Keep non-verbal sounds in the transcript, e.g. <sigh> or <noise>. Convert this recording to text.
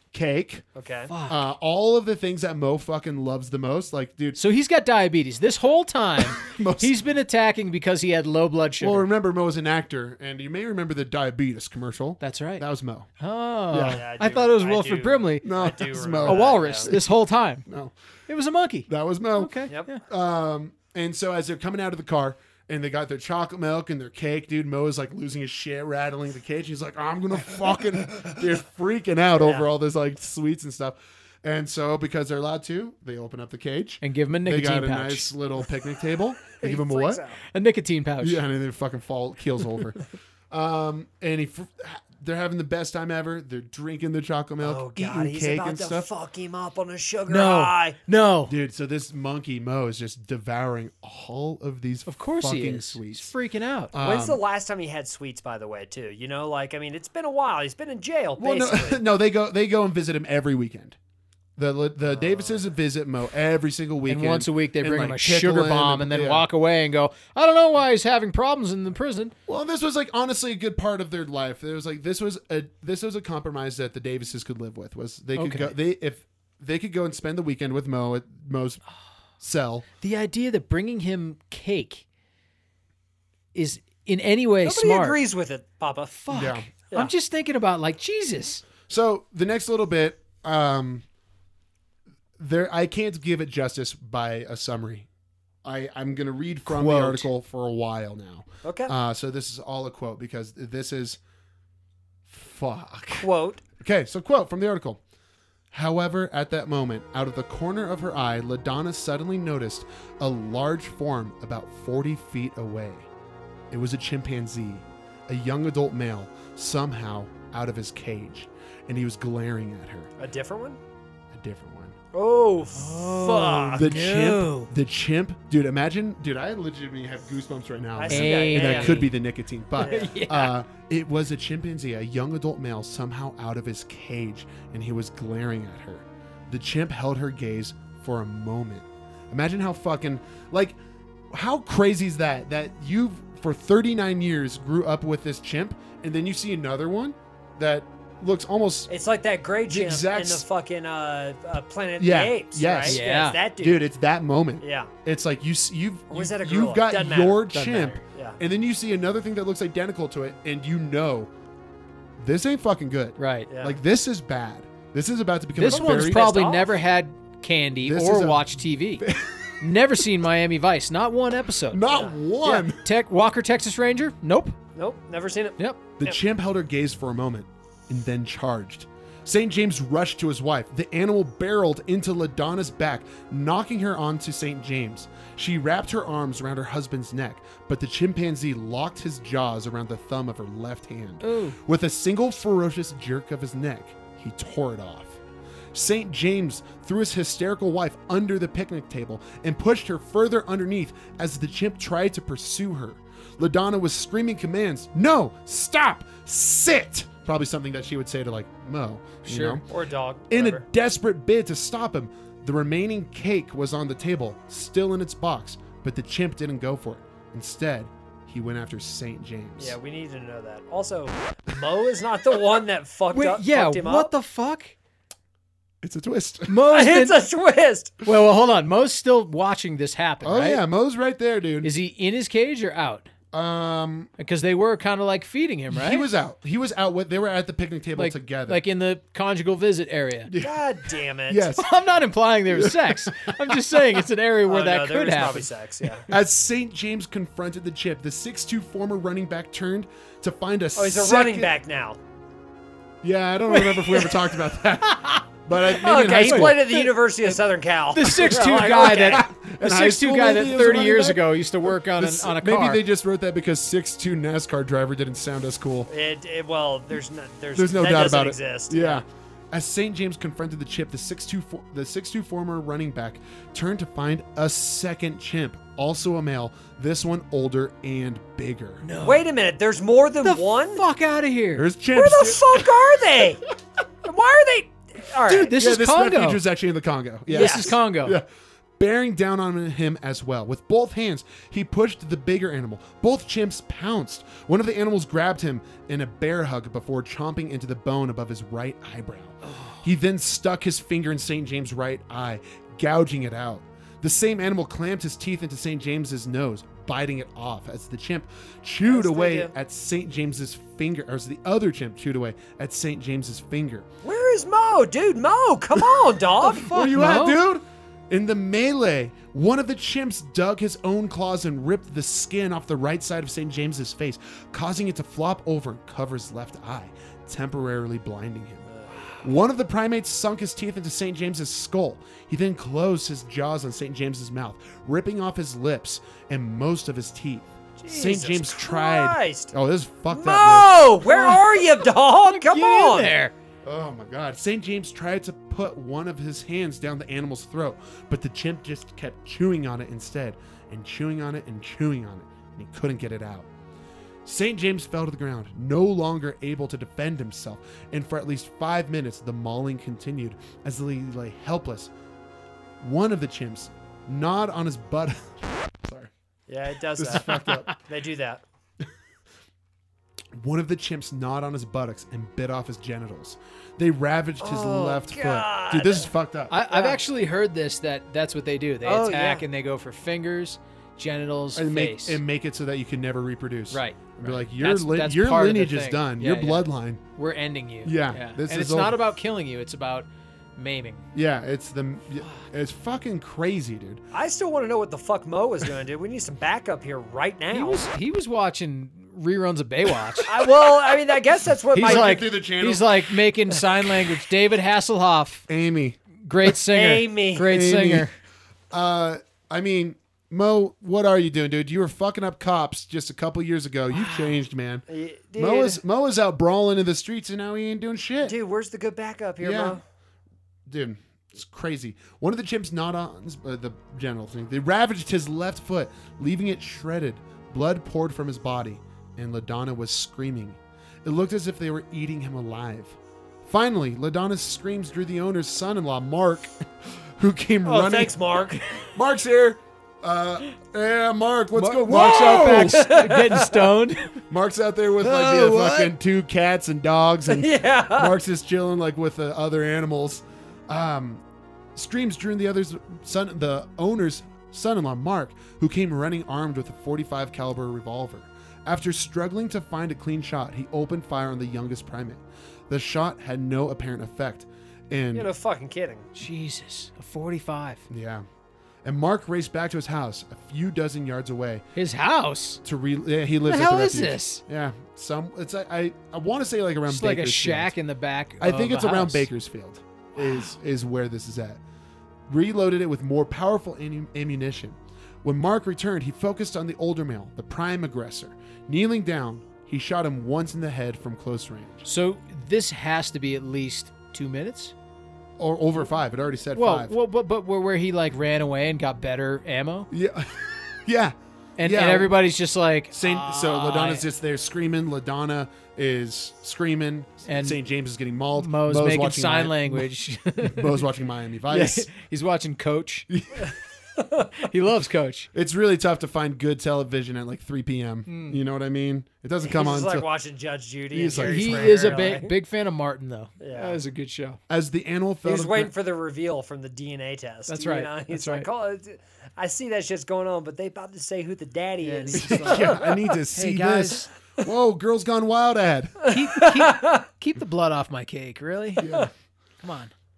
cake, Okay. uh, all of the things that Mo fucking loves the most. Like, dude, <laughs> So he's got diabetes. This whole time, Most- he's been attacking because he had low blood sugar. well, remember Mo was an actor, and you may remember the diabetes commercial. That's right. That was Mo. oh, Yeah, I I, do- thought it was I Wilfred do. Brimley, No, I do that was remember Mo. a that. walrus, yeah. this whole time. No, It was a monkey. that was Mo. Okay. Yep. Yeah. Um, and so as they're coming out of the car and they got their chocolate milk and their cake, dude, Mo is like losing his shit, rattling the cage. He's like, <laughs> I'm gonna fucking they're freaking out over all this like sweets and stuff. And so because they're allowed to, they open up the cage. And give him a they got nicotine a pouch. nice little <laughs> picnic table. They give him a Freaks what? out. A nicotine pouch. Yeah, and then they fucking fall keels <laughs> over. um, and he fr- they're having the best time ever. They're drinking the chocolate milk, Oh god, eating he's cake about and to stuff. fuck him up on a sugar No. high. No. Dude, so this monkey Mo is just devouring all of these Of course fucking Uh, he is. He's sweets. freaking out. When's Um. the last time he had sweets, by the way, too? You know, like I mean, it's been a while. He's been in jail, Well, no, basically. <laughs> no, they go they go and visit him every weekend. The the Davises visit Mo every single weekend. Oh. and once a week they and, bring him like, a sugar tickle bomb and, then yeah. walk away and go, I don't know why he's having problems in the prison. Well, this was like honestly a good part of their life. There was like this was a this was a compromise that the Davises could live with. Was they could Okay. go they if they could go and spend the weekend with Mo at Mo's cell. The idea that bringing him cake is in any way Nobody smart. agrees with it, Papa. Fuck. Yeah. Yeah. I'm just thinking about like Jesus. So the next little bit, um, there I can't give it justice by a summary. I I'm gonna read from Quote. the article for a while now. Okay. Uh, so this is all a quote because this is fuck. Quote. Okay, so quote from the article. However, at that moment, out of the corner of her eye, LaDonna suddenly noticed a large form about 40 feet away. It was a chimpanzee, a young adult male, somehow out of his cage, and he was glaring at her. A different one? A different one. Oh, fuck. The no. chimp. The chimp. Dude, imagine. Dude, I legitimately have goosebumps right now. I man. see that. And yeah, And yeah. that could be the nicotine. But <laughs> uh, it was a chimpanzee, a young adult male, somehow out of his cage, and he was glaring at her. The chimp held her gaze for a moment. Imagine how fucking, like, how crazy is that? That you, for 39 years, grew up with this chimp, and then you see another one that looks almost. It's like that gray chimp exact in the s- fucking uh, uh, Planet of Yeah, the Apes. yes. Right? Yeah. it's that dude. Dude, it's that moment. Yeah. It's like you, s- you've Or was you, that a gorilla? you've got Doesn't matter. your Doesn't chimp, matter. Yeah. and then you see another thing that looks identical to it, and you know, this ain't fucking good. Right. Yeah. Like this is bad. This is about to become. This a one's very- probably Pissed off. never had candy This is or a- watched <laughs> TV. never seen Miami Vice. Not one episode. not Yeah. one. Tech Walker Texas Ranger? Nope. Nope. Never seen it. Yep. The chimp held her gaze for a moment and then charged. St. James rushed to his wife. The animal barreled into LaDonna's back, knocking her onto St. James. She wrapped her arms around her husband's neck, but the chimpanzee locked his jaws around the thumb of her left hand. With a single ferocious jerk of his neck, he tore it off. St. James threw his hysterical wife under the picnic table and pushed her further underneath as the chimp tried to pursue her. LaDonna was screaming commands No! Stop! Sit! Probably something that she would say to, like, Mo. you Sure. know? Or a dog. In a whatever. desperate bid to stop him, the remaining cake was on the table, still in its box, but the chimp didn't go for it. Instead, he went after St. James. Yeah, we need to know that. Also, Mo is not the one that fucked Wait, up. yeah, fucked him what up. the fuck? It's a twist. <laughs> Mo's It's been, a <laughs> twist. well, well, hold on. Mo's still watching this happen, Oh, right? yeah. Mo's right there, dude. Is he in his cage or out? um, Because they were kind of like feeding him, right? He was out. He was out. With, they were at the picnic table like together. like in the conjugal visit area. God damn it. yes. <laughs> I'm not implying there <laughs> was sex. I'm just saying it's an area Oh, where no, that there could was happen. probably sex. Yeah. As St. James confronted the chip, the 6'2 former running back turned to find a Oh, he's a second- running back now. Yeah, I don't remember if we ever talked <laughs> about that. But I, maybe in high okay, he school. played at the University of Southern Cal. <laughs> The six two Like, guy okay. that the In high six two school, guy maybe he that was a thirty running years back? ago used to work on This- an, on a maybe car. they just wrote that because 6'2 NASCAR driver didn't sound as cool. It, it, well, there's no, there's, There's no that doubt doesn't about exist. it. Yeah. As St. James confronted the chip, the 6'2 fo- the 6'2 former running back turned to find a second chimp, also a male, this one older and bigger. No. Wait a minute. There's more than The one. fuck out of here, There's chimps. Where the dude. fuck are <laughs> they? Why are they? All right. dude. This yeah, is this Congo. refuge is actually in the Congo. Yeah. This is Congo. Yeah. Bearing down on him as well. With both hands, he pushed the bigger animal. Both chimps pounced. One of the animals grabbed him in a bear hug before chomping into the bone above his right eyebrow. He then stuck his finger in St. James' right eye, gouging it out. The same animal clamped his teeth into St. James's nose, biting it off as the chimp As chewed they away do. at St. James's finger, or as the other chimp chewed away at St. James's finger. Where is Mo, dude? Mo, come <laughs> on, dog. Where you at, no. dude? In the melee, one of the chimps dug his own claws and ripped the skin off the right side of St. James's face, causing it to flop over and cover his left eye, temporarily blinding him. One of the primates sunk his teeth into St. James's skull. He then closed his jaws on St. James's mouth, ripping off his lips and most of his teeth. St. Jesus James tried. Christ. Oh, this is fucked up. man. Mo, where are you, dog? Come Get on. in there. Oh my god. St. James tried to put one of his hands down the animal's throat, but the chimp just kept chewing on it instead, and chewing on it and chewing on it, and he couldn't get it out. St. James fell to the ground, no longer able to defend himself, and for at least five minutes the mauling continued as he lay helpless. One of the chimps gnawed on his butt. <laughs> Sorry. Yeah, it does This is that. fucked up. <laughs> They do that. One of the chimps gnawed on his buttocks and bit off his genitals. They ravaged his Oh, left God. foot. Dude, this is fucked up. I, I've actually heard this that that's what they do. They Oh, attack yeah. and they go for fingers, genitals, and make face. and make it so that you can never reproduce. Right, And be right. like your That's- lin- that's your part of the lineage is thing. done. Yeah, your yeah. bloodline. We're ending you. Yeah, this and is it's not over. about killing you. It's about maiming. Yeah, it's the it's fucking crazy, dude. I still want to know what the fuck Mo was doing, dude. We need some backup here right now. He was he was watching reruns of <laughs> Baywatch. I, well, I mean, I guess that's what He's my like through the channel. he's like making sign language. David Hasselhoff, Amy, <laughs> great singer, Amy. great Amy. singer. uh, I mean, Mo, what are you doing, dude? You were fucking up cops just a couple years ago. You changed, man. dude, Mo is Mo is out brawling in the streets, and now he ain't doing shit. dude. Where's the good backup here, Yeah. Mo? dude it's crazy one of the chimps not on uh, the genital thing they ravaged his left foot leaving it shredded blood poured from his body and ladonna was screaming it looked as if they were eating him alive finally ladonna's screams drew the owner's son-in-law mark <laughs> who came Oh, running thanks, Mark. mark's here uh yeah mark what's going Mark's out Whoa! back s- getting stoned. mark's out there with like Oh, the uh, what? fucking two cats and dogs and yeah. Mark's just chilling like with the other animals. Um, screams drew in the other's son, the owner's son-in-law Mark, who came running armed with a 45 caliber revolver. After struggling to find a clean shot, he opened fire on the youngest primate. The shot had no apparent effect, <laughs> and You're no fucking kidding. Jesus, a forty-five. yeah, and Mark raced back to his house, a few dozen yards away, His house. to re. Yeah, he lives. The at hell the is refuge. this? Yeah, some. It's like I. I want to say like around It's like a Bakersfield. shack in the back. I think of it's a around house. Bakersfield is is where this is at. Reloaded it with more powerful ammu- ammunition. When Mark returned, he focused on the older male, the prime aggressor. Kneeling down, he shot him once in the head from close range, So this has to be at least two minutes. or over five. It already said Well, five. well, but but where, where he like ran away and got better ammo, yeah, <laughs> yeah. and, Yeah. and everybody's just like Saint, so "Ah, Ladonna's just there screaming. Ladonna is screaming. And And St. James is getting mauled. Mo's, making watching sign Mi- language. <laughs> Mo's watching Miami Vice. uh, <laughs> He's watching <laughs> Coach. he loves Coach. It's really tough to find good television at like 3 p.m. You know what I mean? It doesn't come He's on. just like till- watching Judge Judy. He's and like- Jerry He Springer, is a like- big big fan of Martin though. Yeah. That is a good show. As the animal fell, He was to the waiting gr- for the reveal from the DNA test. That's you right. know? He's That's like, oh, it's- I see that shit's going on, but they about to say who the daddy <laughs> is. <laughs> yeah, I need to see guys. this. Whoa, Girls Gone Wild ad. keep, keep, keep the blood off my cake, really? Come on.